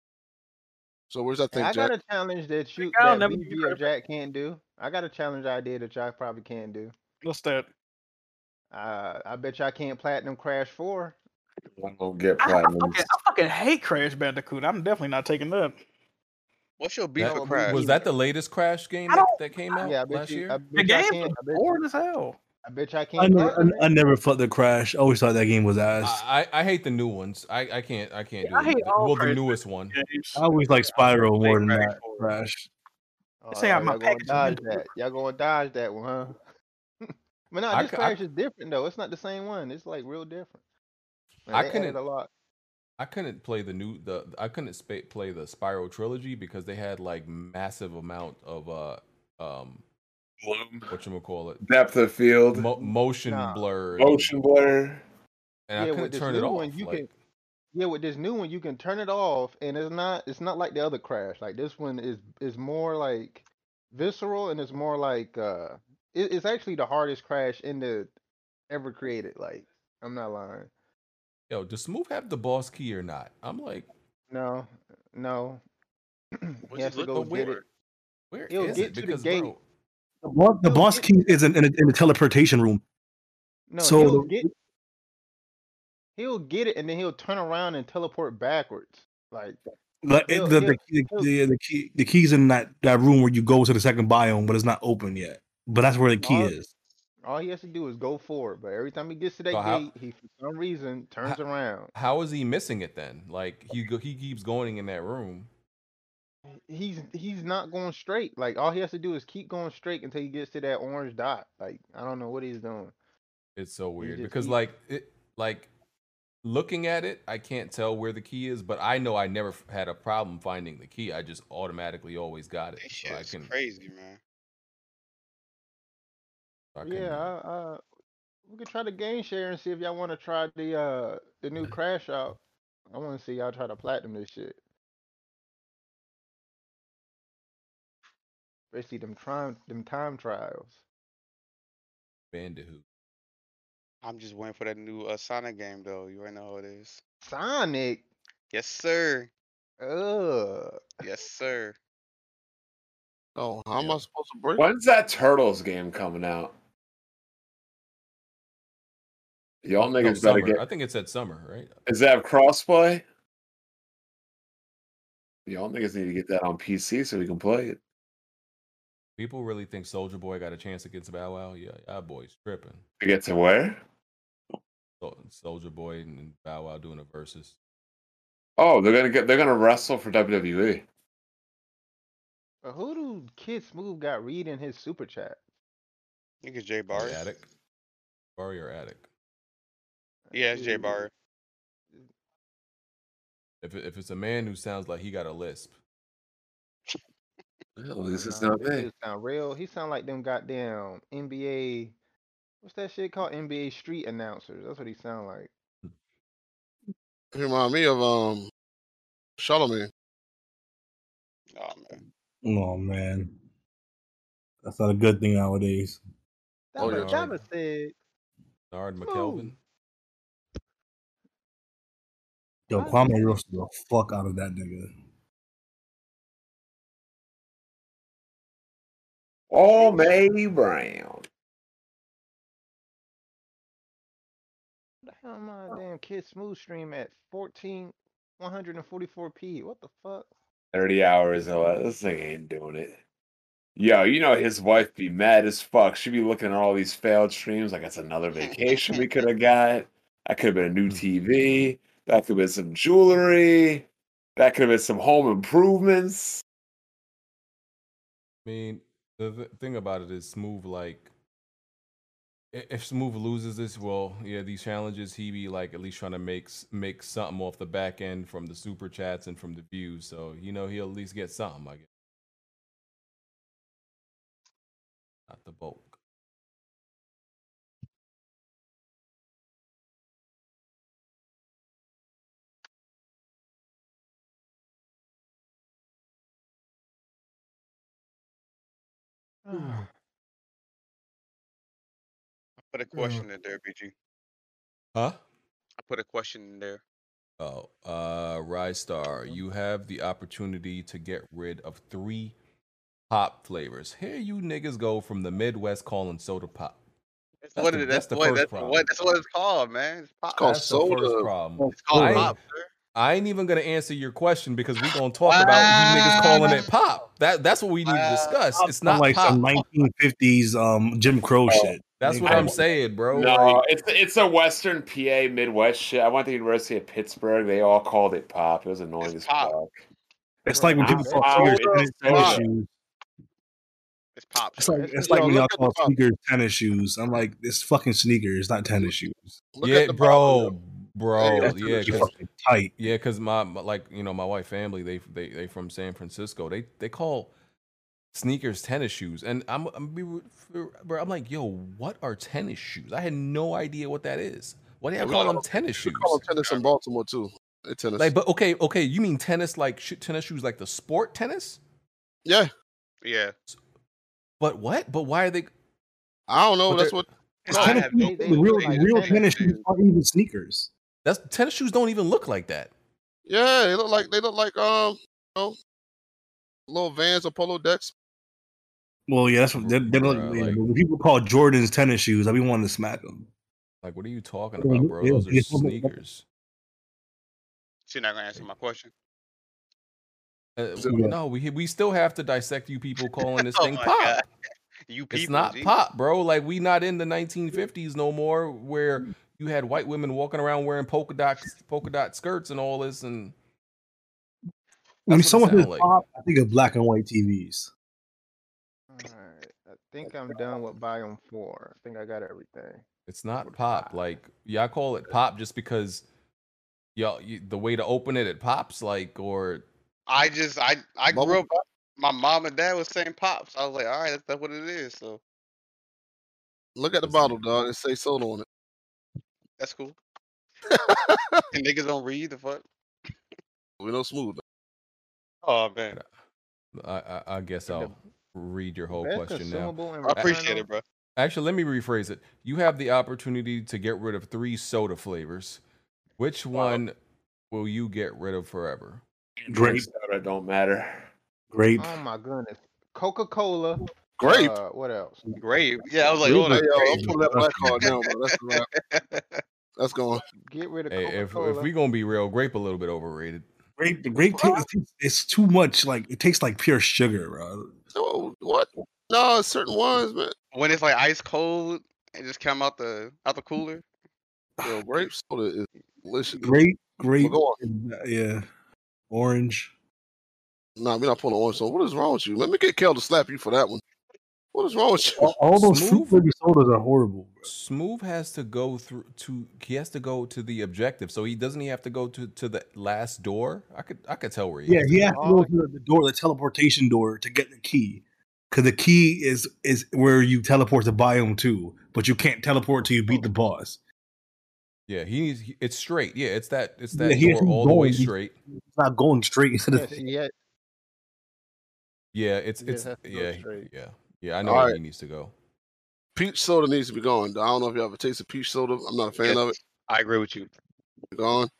So where's that Hey, thing, I Jack? got a challenge that you I'll that never BG or Jack can't do. I got a challenge idea that y'all probably can't do. What's that? Uh, I bet y'all can't platinum Crash Four. I don't get I, I platinum. fucking, I fucking hate Crash Bandicoot. I'm definitely not taking that. What's your beef That- with Crash? Was that the latest Crash game I that, don't- that came out Yeah, I bet last you. year? I The bet y'all game can't. was I bet, boring as hell. I bet y'all I, can't. never, platinum I, I it. never fucked the crash. I always thought that game was ass. I, I I hate the new ones. I, I can't I can't do I it. hate all well the Crash newest one. I always like Spyro more than that crash. Oh, This ain't how my y'all going package is dodge meant to that. Y'all going to dodge that one, huh? but no, I this c- I- Crash is different though. It's not the same one. It's like real different. Like, I they added couldn't- a lot. I couldn't play the new the I couldn't spa play the Spiral trilogy because they had like massive amount of uh um Bloom. what you call it Depth of field. Mo- motion Nah. blur and- Motion blur. and I yeah, couldn't with this turn new it off. one, you like, can. Yeah, with this new one, you can turn it off, and it's not. It's not like the other Crash. Like this one is is more like visceral, and it's more like uh, it, it's actually the hardest Crash in the ever created. Like I'm not lying. yo, does Smooth have the boss key or not? I'm like, No, no. he What's has he to looking go but get where it. where He'll is get it? to the Because gate. bro, The boss, the No, boss it- key is in, in, a, in the teleportation room. No, So he'll the- get he'll get it and then he'll turn around and teleport backwards. Like Like it- he'll, the, he'll, the, he'll the, the, the key the key's in that, that room where you go to the second biome, but it's not open yet. But that's where the key Alright. is. all he has to do is go forward. But every time he gets to that So how- gate, he for some reason turns around. how is he missing it then? Like he go, he keeps going in that room. He's he's not going straight. Like all he has to do is keep going straight until he gets to that orange dot. Like I don't know what he's doing. It's so weird just because keep- like it like looking at it, I can't tell where the key is, but I know I never f- had a problem finding the key. I just automatically always got it. That So I shit's can crazy, man. I can Yeah, I, uh, we could try the game share and see if y'all want to try the uh the new crash out. I want to see y'all try to platinum this shit. Especially them time them time trials. Bandihoot. I'm just waiting for that new uh, Sonic game, though. You already know how it is. Sonic. Yes, sir. Ugh. Yes, sir. Oh, how am I supposed to break? When's that Turtles game coming out? Y'all Oh, niggas better summer. get. I think it said summer, right? Is that crossplay? Y'all niggas need to get that on PC so we can play it. People really think Soldier Boy got a chance against Bow Wow. Yeah, yeah, boy's tripping. To get to where? Soldier Boy and Bow Wow doing a versus. Oh, they're gonna get. They're gonna wrestle for E. WWE. But who do Kid Smooth got reading his super chat? I think it's Jay Barry. Barry Attic. Barry or Attic. Yeah, it's Jay Ooh. Barry. If it- if it's a man who sounds like he got a lisp, Well, Oh, at least it's Nah, not that me. dude sound real. He sound like them goddamn NBA. What's that shit called? NBA street announcers. That's what he sound like. He remind me of um, Charlemagne. Oh man, Oh man. That's not a good thing nowadays. That Oh, was yeah. Java said. Nard "Smooth." McKelvin. Yo, Why- Kwame roasted the fuck out of that nigga. All May Brown. The hell my damn kid smooth stream at 14 144p. What the fuck? 30 hours. I'm like, this thing ain't doing it. Yo, you know his wife be mad as fuck. She be looking at all these failed streams like that's another vacation we could have got. That could have been a Mm-hmm. new TV. That could have been some jewelry. That could have been some home improvements. I mean, the th- thing about it is Smooth like i- if Smooth loses this, well, yeah, these challenges he be like at least trying to make s- make something off the back end from the super chats and from the views. So, you know, he'll at least get something, I guess. Not the bulk. Put a question in there, BG. Huh? I put a question in there. Oh, uh, Rystar, you have the opportunity to get rid of three pop flavors. Here you niggas go from the Midwest calling soda pop. That's, That's what the- it is. That's that's the what, first that's, problem. what, that's what it's called, man. It's pop. called That's the first soda. problem. It's called I- pop, sir. I ain't even gonna answer your question because we gonna talk about you niggas calling it pop. That that's what we need to discuss. It's not like pop. some 1950s um, Jim Crow shit. That's what I'm saying, bro. No, Like, it's it's a Western PA Midwest shit. I went to the University of Pittsburgh. They all called it pop. It was annoying It's as fuck. pop. It's like when Nah, people call bro, sneakers it's tennis, tennis soda. shoes. It's pop, It's sir. like That's it's what- like yo, when y'all look at the call top. sneakers tennis shoes. I'm like, it's fucking sneakers, not tennis shoes. Look yeah, at the bottom. bro, Hey, bro, that's yeah, They're because fucking tight. yeah, because my, my like you know my wife family they they they from San Francisco. They they call sneakers tennis shoes, and I'm I'm, be re- for- bro, I'm like, yo, what are tennis shoes? I had no idea what that is. Why do Yeah, you we call call them- them tennis shoes? We call them tennis in Baltimore too. They tennis. Like, but okay, okay, you mean tennis like sh- tennis shoes like the sport tennis? yeah, Yeah. But what? But why are they? I don't know. But That's they're- what. It's I tennis have- shoes. they- they the real, look like real tennis tennis shoes. shoes aren't even sneakers. That's tennis shoes don't even look like that. Yeah, they look like they look like um, you know, little Vans or Polo Decks. Well, yeah, that's what they, they Bruh, don't. yeah, like- but when people call Jordans tennis shoes, I be wanting to smack them. Like, what are you talking Yeah, about, bro? yeah, Those are yeah. sneakers. She's not gonna answer my question. Uh, So- w- no, we we still have to dissect you people calling this Oh thing my pop. God. You people, It's not G. pop, bro. Like we not in the 1950s no more, where you had white women walking around wearing polka dot polka dot skirts and all this, and When That's what it someone says sound like. pop, I think of black and white TVs. Alright. I think I'm done with biome four. I think I got everything. it's not pop. Like y'all call it pop just because y'all you, the way to open it it pops, like or I just, I, I grew Bubble up. My mom and dad was saying pops. I was like, all right, that's, that's what it is. So Look at the That's bottle, it. dog. It say soda on it. that's cool. and niggas don't read the fuck. We know smooth. Oh man, I I, I guess And the- I'll read your whole Best question now. consumable and I appreciate returnable- it, bro. Actually, let me rephrase it. You have the opportunity to get rid of three soda flavors. Which one will you get rid of forever? Grape, Soda don't matter. grape. Oh my goodness. Coca Cola. Grape. Uh, what else? Grape. Yeah, I was like, Grape oh, hey, that's yo, I'm grape. pulling that black card now, bro. That's a wrap. That's going. Get rid of Hey, Coca if Cola. if we gonna be real, grape a little bit overrated. Grape. The grape tastes. It's too much. Like it tastes like pure sugar, bro. No, what? No, it's certain ones, man. When it's like ice cold and just come out the out the cooler. Yo, grape soda is delicious. Grape, grape. go Yeah, orange. Nah, we're not pulling orange soda. What is wrong with you? Let me get Kel to slap you for that one. What is wrong with you? All, all those Oh, Smooth? fruit baby sodas are horrible. Bro. Smooth has to go through to he has to go to the objective. So he doesn't he have to go to to the last door? I could I could tell where he Yeah, has to he go. has to go to the door, the teleportation door, to get the key. Because the key is is where you teleport to biome two, but you can't teleport till you beat the boss. Yeah, he needs he- it's straight. Yeah, it's that it's Yeah, that he door isn't all the way going. straight. It's not going straight into the Yes, thing. yet Yeah, it's He it's just has to go yeah straight. yeah. Yeah, I know All where right. he needs to go. Peach soda needs to be gone. I don't know if you ever tasted peach soda. I'm not a fan of it. I agree with you. Gone.